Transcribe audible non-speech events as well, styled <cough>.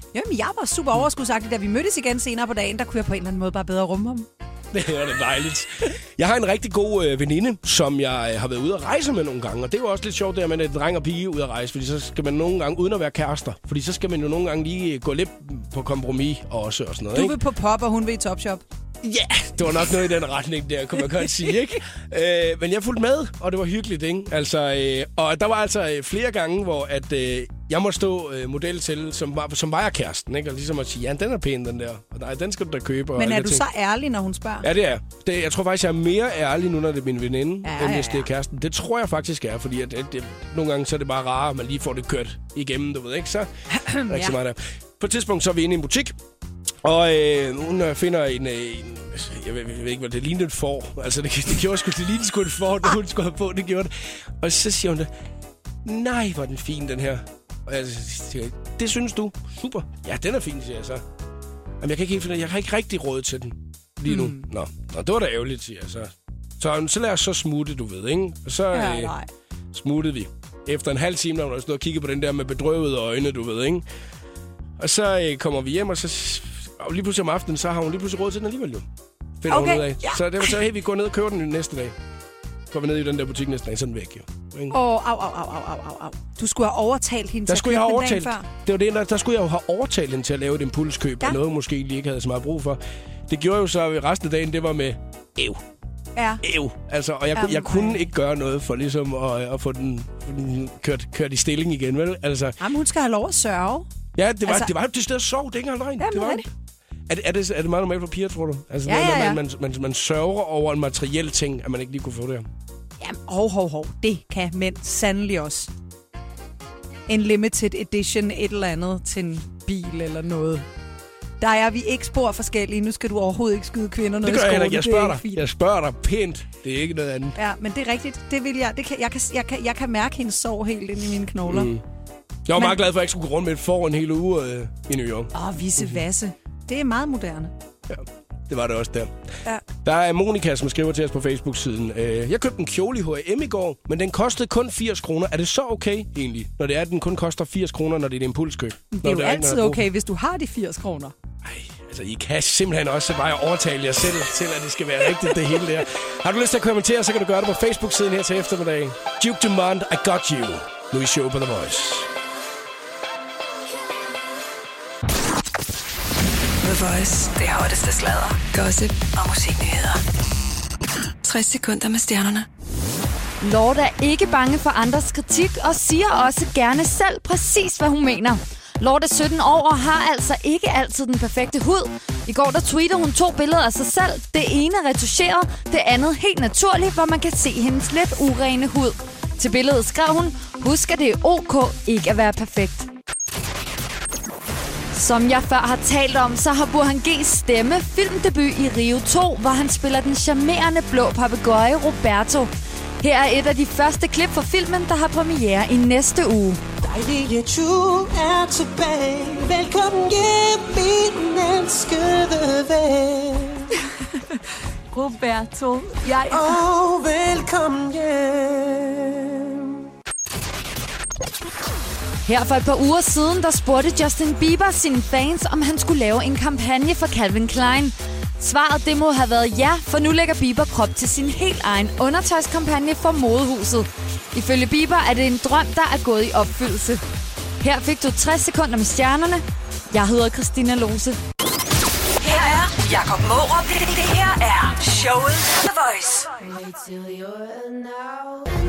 Jamen, jeg var super overskudsagtig, da vi mødtes igen senere på dagen. Der kunne jeg på en eller anden måde bare bedre rumme ham. <laughs> Det er det dejligt. Jeg har en rigtig god øh, veninde, som jeg øh, har været ude at rejse med nogle gange. Og det er jo også lidt sjovt, det her med at dreng og pige ude at rejse. Fordi så skal man nogle gange, uden at være kærester, fordi så skal man jo nogle gange lige øh, gå lidt på kompromis også og sådan noget. Du ikke? vil på pop, og hun vil i Topshop. Ja, yeah, det var nok noget i den retning der, kunne man godt <laughs> sige, ikke? Øh, men jeg fulgte med, og det var hyggeligt, ikke? Altså, øh, og der var altså øh, flere gange, hvor at, øh, jeg måtte stå øh, model til, som var, som var jeg kæresten, ikke? Og ligesom at sige, ja, den er pæn, den der. Og nej, den skal du da købe. og Men alle er de du ting. så ærlig, når hun spørger? Ja, det er jeg. det, Jeg tror faktisk, jeg er mere ærlig nu, når det er min veninde, ja, Ja, end hvis ja, det er ja. kæresten. Det tror jeg faktisk jeg er, fordi at, at det, nogle gange så er det bare rarere, at man lige får det kørt igennem, du ved ikke? <clears throat> Så der er ikke så Ja. meget der. På et tidspunkt så er vi inde i en butik, og øh, hun øh, finder en, øh, en jeg, ved, jeg ved ikke, hvad det lignede et får. Altså, det, det gjorde sgu, det lignede sgu et får, da hun skulle have på, det gjorde det. Og så siger hun det, nej, hvor er den fin, den her. Og jeg siger, det synes du? Super. Ja, den er fin, siger jeg så. Jamen, jeg kan ikke helt finde, ud af- jeg har ikke rigtig råd til den lige Hmm. nu. Mm. Nå. Nå, det var da ærgerligt, siger jeg så. Så, jamen, så lad os så smutte, du ved, ikke? Og så Ja, øh, nej. smuttede vi. Efter en halv time, når hun havde stået og kigget på den der med bedrøvede øjne, du ved, ikke? Og så øh, kommer vi hjem, og så s- og lige pludselig om aftenen, så har hun lige pludselig råd til den alligevel, jo. Finder hun Okay, ud af. ja. Så det var så, hey, vi går ned og køber den næste dag. Går vi ned i den der butik næste dag, sådan væk, jo. Ikke? Åh, au, au, au, au, au, au, au. Du skulle have overtalt Der hende til at skulle jeg have købe den dagen overtalt, det var det, der, der skulle jeg jo have overtalt hende til at lave et impulskøb, ja. Ja. og noget, hun måske lige ikke havde så meget brug for. Det gjorde jo så, at resten af dagen, det var med æv, før. Ja. æv. Altså, og jeg, Jamen, jeg kunne ej. ikke gøre noget for ligesom at, at få den, få den kørt, kørt i stilling igen, vel? Altså, Jamen, hun skal have lov at sørge. ja, det var, altså, Altså- det var jo det sted at sove, det er ikke engang løgn. Jamen, det var, det er Er, det, er, det, er det meget normalt for piger, tror du? Altså, Ja, det er, ja, når Man, man, man, man sørger over en materiel ting, at man ikke lige kunne få det her. Jamen, hov, hov, hov. Det kan mænd sandelig også. En limited edition, et eller andet til en bil eller noget. Der er vi ikke spor forskellige. Nu skal du overhovedet ikke skyde kvinder noget Det gør i jeg skolen. heller ikke. Jeg spørger dig. fint. Jeg spørger dig pænt. Det er ikke noget andet. Ja, men det er rigtigt. Det vil jeg. Det kan, jeg, kan, jeg, kan, jeg kan mærke hendes sorg helt ind i mine knogler. Mm. Jeg var Men- meget glad for, at jeg ikke skulle gå rundt med et får en hel uge øh, i New York. Åh, visse vasse. Det er meget moderne. Ja, det var det også der. Ja. Der er Monika, som skriver til os på Facebook-siden. Øh, jeg købte en kjole i H&M i går, men den kostede kun 80 kroner. Er det så okay egentlig, når det er, at den kun koster 80 kroner, når det er et impulskøb? Det er jo altid okay, hvis du har de 80 kroner. Ej, altså, I kan simpelthen også bare overtale jer selv til, at det skal være rigtigt, det hele der. Har du lyst til at kommentere, så kan du gøre det på Facebook-siden her til eftermiddag. Duke Dumont, I got you. Nu i show på The Voice. The Voice. Det hotteste sladder, gossip og musiknyheder. 60 sekunder med stjernerne. Lorde er ikke bange for andres kritik og siger også gerne selv præcis, hvad hun mener. Lorde 17 år og har altså ikke altid den perfekte hud. I går der tweetede hun to billeder af sig selv. Det ene retuscheret, det andet helt naturligt, hvor man kan se hendes lidt urene hud. Til billedet skrev hun, husk at det er ok ikke at være perfekt. Som jeg før har talt om, så har Burhan G's stemme filmdebut i Rio 2, hvor han spiller den charmerende blå papegøje Roberto. Her er et af de første klip fra filmen, der har premiere i næste uge. Dejlige du er tilbage Velkommen hjem, min elskede ven <laughs> Roberto, jeg... Og velkommen hjem Her for et par uger siden, der spurgte Justin Bieber sine fans, om han skulle lave en kampagne for Calvin Klein. Svaret det må have været ja, for nu lægger Bieber krop til sin helt egen undertøjskampagne for modehuset. Ifølge Bieber er det en drøm, der er gået i opfyldelse. Her fik du 60 sekunder med stjernerne. Jeg hedder Christina Lose. Her er Jakob Morup. Det, det her er showet på The Voice.